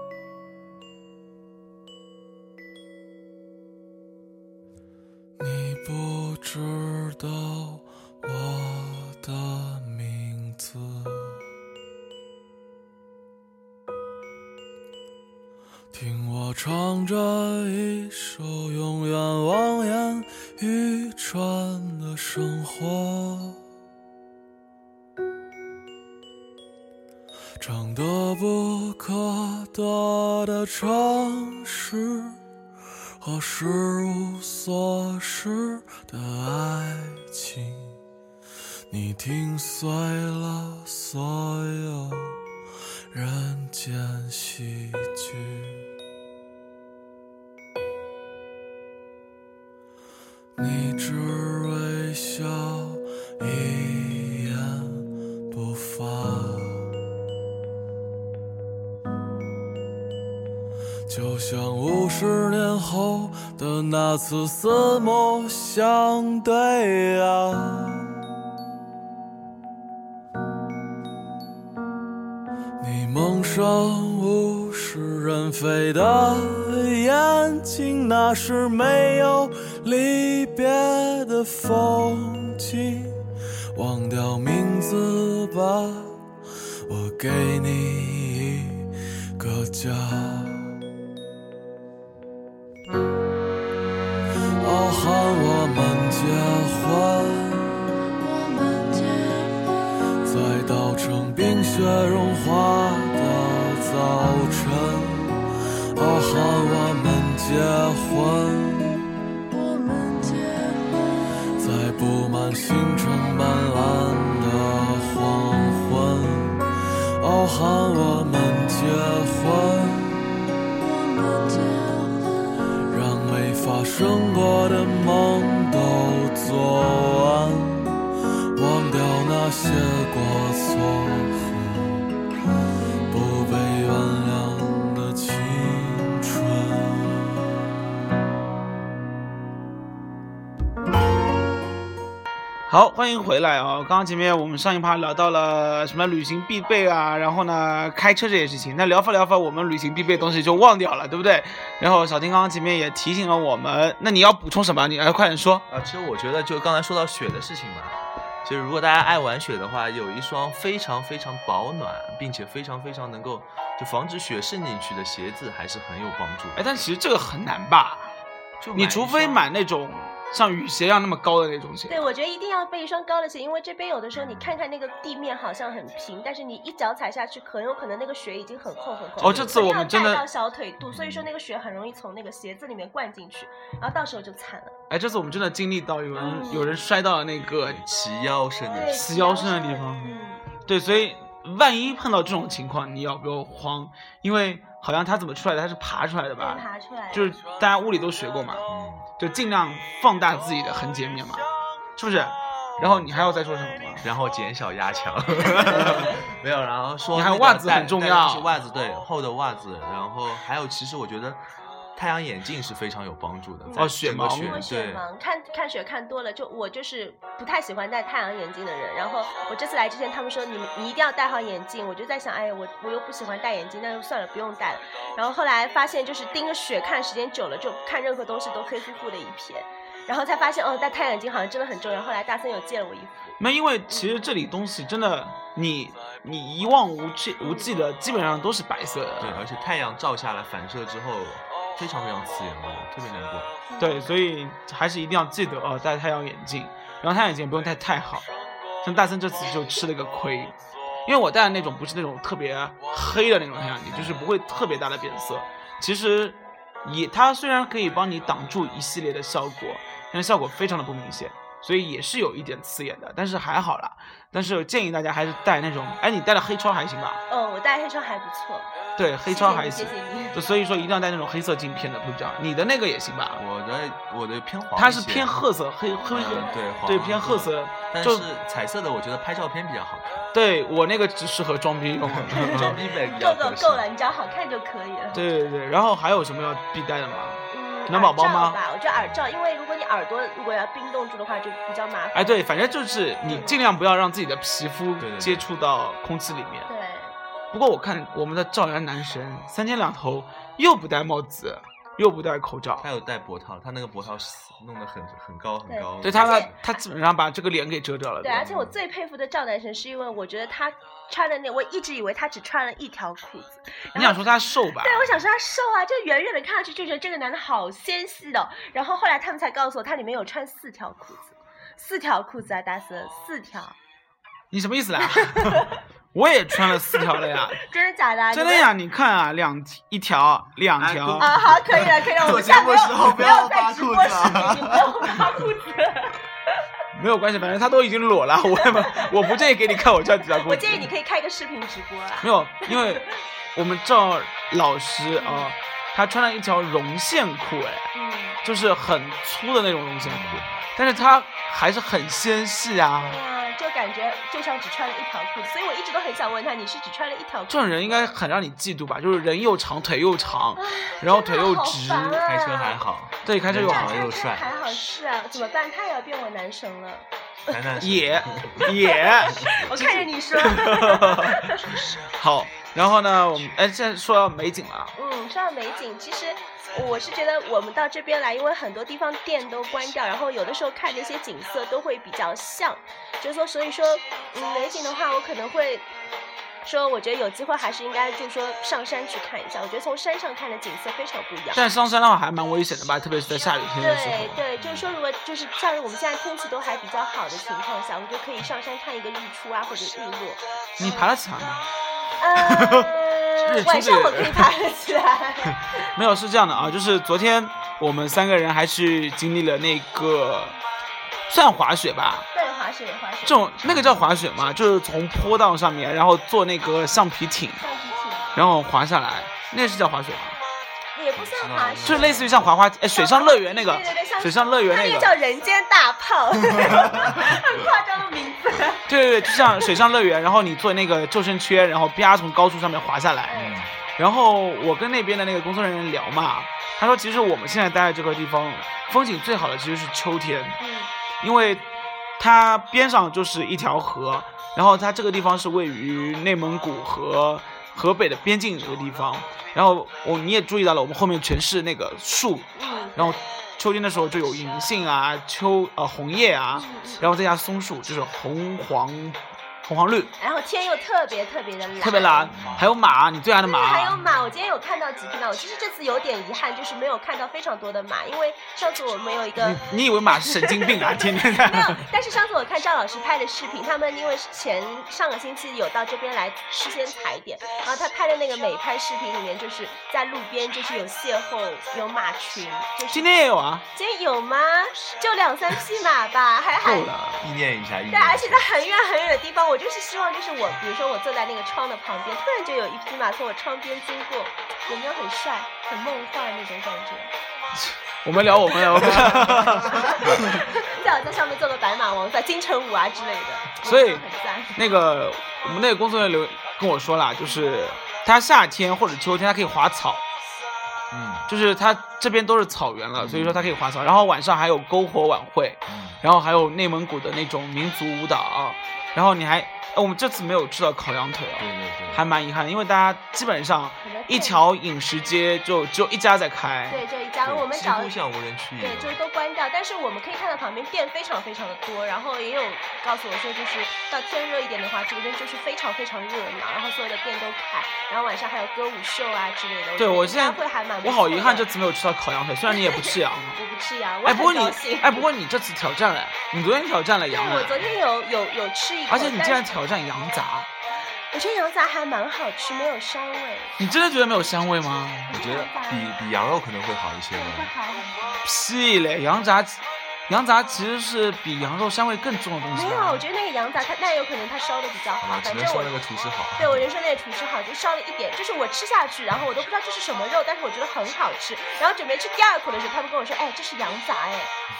你不知道我的名字，听我唱着一首永远望眼欲穿的生活，唱得不可得的城市。和十无所失的爱情，你听碎了所有人间喜剧。你只微笑，一言不发。就像五十年后的那次四目相对啊。你蒙上物是人非的眼睛，那是没有离别的风景。忘掉名字吧，我给你一个家。傲寒，我们结婚，我们结婚，再到成冰雪融化的早晨。傲寒，我们结婚，我们结婚，在布满星辰斑斓的黄昏。傲寒，我们结婚，我们结婚，让没发生过的梦都做完，忘掉那些过错和不被原谅的青春。好，欢迎回来啊、刚刚前面我们上一趴聊到了什么旅行必备啊，然后呢开车这件事情，那聊发聊发，我们旅行必备的东西就忘掉了，对不对？然后小丁刚刚前面也提醒了我们，那你要补充什么？你来快点说。啊，其实我觉得就刚才说到雪的事情嘛，其实如果大家爱玩雪的话，有一双非常非常保暖，并且非常非常能够就防止雪渗进去的鞋子，还是很有帮助的。哎，但其实这个很难吧？就你买一除非双买那种像雨鞋一样那么高的那种鞋。对，我觉得一定要备一双高的鞋，因为这边有的时候你看看那个地面好像很平，但是你一脚踩下去，很有可能那个雪已经很厚很厚。哦这次我们真的一定要盖到小腿肚，所以说那个雪很容易从那个鞋子里面灌进去，然后到时候就惨了。哎，这次我们真的经历到有人、嗯有人摔到了那个，齐腰深的对，鞋，死腰身的地方嗯，对，所以万一碰到这种情况，你要不要慌？因为好像他怎么出来的？他是爬出来的吧？爬出来了。就是大家物理都学过嘛，嗯，就尽量放大自己的横截面嘛，是不是？然后你还要再说什么吗？然后减小压 强，没有，然后说你看那个袜子戴很重戴的就是要袜子对厚的袜子，然后还有其实我觉得太阳眼镜是非常有帮助的，在哦雪整个盲因为雪雪对。盲，看看雪看多了，就我就是不太喜欢戴太阳眼镜的人。然后我这次来之前，他们说你们你一定要戴好眼镜，我就在想，哎呀，我我又不喜欢戴眼镜，那就算了，不用戴了。然后后来发现，就是盯着雪看时间久了，就看任何东西都黑乎乎的一片。然后才发现，哦，戴太阳眼镜好像真的很重要。后来大森有借了我一副，没，因为其实这里东西真的，你你一望无际无际的，基本上都是白色对，的。而且太阳照下来反射之后，非常非常刺眼，我特别难过。对，所以还是一定要记得哦，戴太阳眼镜。然后太阳眼镜也不用戴太好，像大森这次就吃了个亏，因为我戴的那种不是那种特别黑的那种太阳镜，就是不会特别大的变色。其实也它虽然可以帮你挡住一系列的效果，但是效果非常的不明显，所以也是有一点刺眼的，但是还好啦。但是建议大家还是戴那种，哎，你戴了黑超还行吧？嗯，我戴黑超还不错，对，黑超还谢行谢。你，谢谢就所以说一定要戴那种黑色镜片的会比较好。你的那个也行吧？我的我的偏黄一些，啊它是偏褐色，黑黑黑，嗯对黄对偏褐色。但就是彩色的我觉得拍照片比较 好看，对我那个只适合装逼用。装逼呗，比够较够合适够了，你只要好看就可以了。 对对对，然后还有什么要必带的吗？嗯，暖宝宝吗耳罩吧，我觉得耳罩，因为如果你耳朵如果要冰冻住的话，就比较麻烦。哎，对，反正就是你尽量不要让自己的皮肤对对对接触到空气里面。对，不过我看我们的赵然男神三天两头又不戴帽子，又不戴口罩他，有戴脖套，他那个脖套是弄得很很高很高。对他而他且他基本上把这个脸给遮掉了。对，啊而且我最佩服的赵男神是因为我觉得他穿的那，我一直以为他只穿了一条裤子。你想说他瘦吧？对，我想说他瘦啊，就远远的看上去就觉得这个男的好纤细的。然后后来他们才告诉我，他里面有穿四条裤子，四条裤子啊，大森，四条，你什么意思 啦？我也穿了四条了呀，真的假的啊？ 真你的们呀！你看啊，两一条，两哎条，哥啊，好，可以了，可以了，我做们节下目没有时候不没要有在扒直裤播子室啊里面不要扒裤 子。没有关系，反正他都已经裸了，我也没我不建议给你看我穿几条裤子。我建议你可以开一个视频直播啊 没。有，因为我们赵老师啊、他穿了一条绒线裤，哎，嗯，就是很粗的那种绒线裤，但是他还是很纤细啊。哇，就感觉就像只穿了一条裤子，所以我一直都很想问他，你是只穿了一条这裤子？种人应该很让你嫉妒吧？就是人又长，腿又长，然后腿又直，真的好烦啊哎开车还好，对，开车又人好长，又帅还好是啊，怎么办？他也要变我男神了。楠楠是也也我看着你说，好。然后呢，我们哎，现在说到美景了啊， 嗯，说到美景，其实我是觉得我们到这边来，因为很多地方店都关掉，然后有的时候看那些景色都会比较像，就是说，所以说，嗯，美景的话，我可能会。说，我觉得有机会还是应该，就是说上山去看一下。我觉得从山上看的景色非常不一样。但上山的话还蛮危险的吧，特别是在下雨天的时候对。对，就是说，如果就是像我们现在天气都还比较好的情况下，我们就可以上山看一个日出啊，或者日落。你爬得起来吗？日 呃，出晚上这个我可以爬得 起来。没有，是这样的啊，就是昨天我们三个人还去经历了那个算滑雪吧，对，滑雪，滑雪。这种那个叫滑雪嘛，就是从坡道上面，然后坐那个橡皮艇，橡皮艇然后滑下来，那是叫滑雪吗？也不算滑就雪，类似于像滑滑哎水上乐园那个对对对像，水上乐园它那那个个叫，人间大 炮，很夸张的名字。对对对，就像水上乐园，然后你坐那个救生圈，然后啪从高处上面滑下来。嗯然后我跟那边的那个工作人员聊嘛，他说其实我们现在待的这个地方风景最好的其实是秋天，嗯，因为它边上就是一条河，然后它这个地方是位于内蒙古和河北的边境一个地方。然后我你也注意到了，我们后面全是那个树，嗯然后秋天的时候就有银杏啊、秋呃红叶啊，然后再加松树，就是红黄红黄绿，然后天又特别特别的蓝，特别蓝。还有马，你最爱的对，还有马。马，我今天有看到几匹马。我其实这次有点遗憾，就是没有看到非常多的马，因为上次我们有一个你你以为马是神经病啊？天天没有在。，但是上次我看赵老师拍的视频，他们因为前上个星期有到这边来事先踩点，然后他拍的那个美拍视频里面，就是在路边就是有邂逅，有马群，就 是今天也有啊，今天有吗？就两三匹马吧，还还够了。意念一下，意念对，啊一下而且在很远很远的地方，我就是希望就是我，比如说我坐在那个窗的旁边，突然就有一匹马从我窗边经过，有没有很帅、很梦幻那种感觉？我们聊我们的。 在我在上面做个白马王，在金城武啊之类的，所以我觉得很赞。那个我们那个工作人员留跟我说啦，就是他夏天或者秋天他可以滑草，嗯就是他这边都是草原了，所以说他可以滑草。然后晚上还有篝火晚会，然后还有内蒙古的那种民族舞蹈，然后你还呃我们这次没有吃到烤羊腿啊，对对对，还蛮遗憾的，因为大家基本上可能一店条饮食街就只有一家在开。对就一家，对我们几找乎像无人区一对，就是样。都关掉。但是我们可以看到旁边店非常非常的多，然后也有告诉我说，就是到天热一点的话，这边就是非常非常热闹，然后所有的店都开，然后晚上还有歌舞秀啊之类的。对我我觉现得应在该会还蛮不我好错遗憾的这次没有吃到烤羊腿，虽然你也不吃羊。 啊我不吃羊，我哎，很不过你高兴。哎，不过你这次挑战了，你昨天挑战了对羊我了，昨天有有有吃一口，而且你但竟然是挑战羊杂，我觉得羊杂还蛮好吃，没有膻味。你真的觉得没有膻味吗？我觉得比比羊肉可能会好一些对，嗯会吧。好很多。屁嘞，羊杂，羊杂其实是比羊肉膻味更重的东西没吧。有，我觉得那个羊杂它那有可能它烧的比较好好吧，，只反能正说我那个厨师好。对我人生那个厨师好，就烧了一点，就是我吃下去，然后我都不知道这是什么肉，但是我觉得很好吃。然后准备吃第二口的时候，他们跟我说，哎，这是羊杂，哎，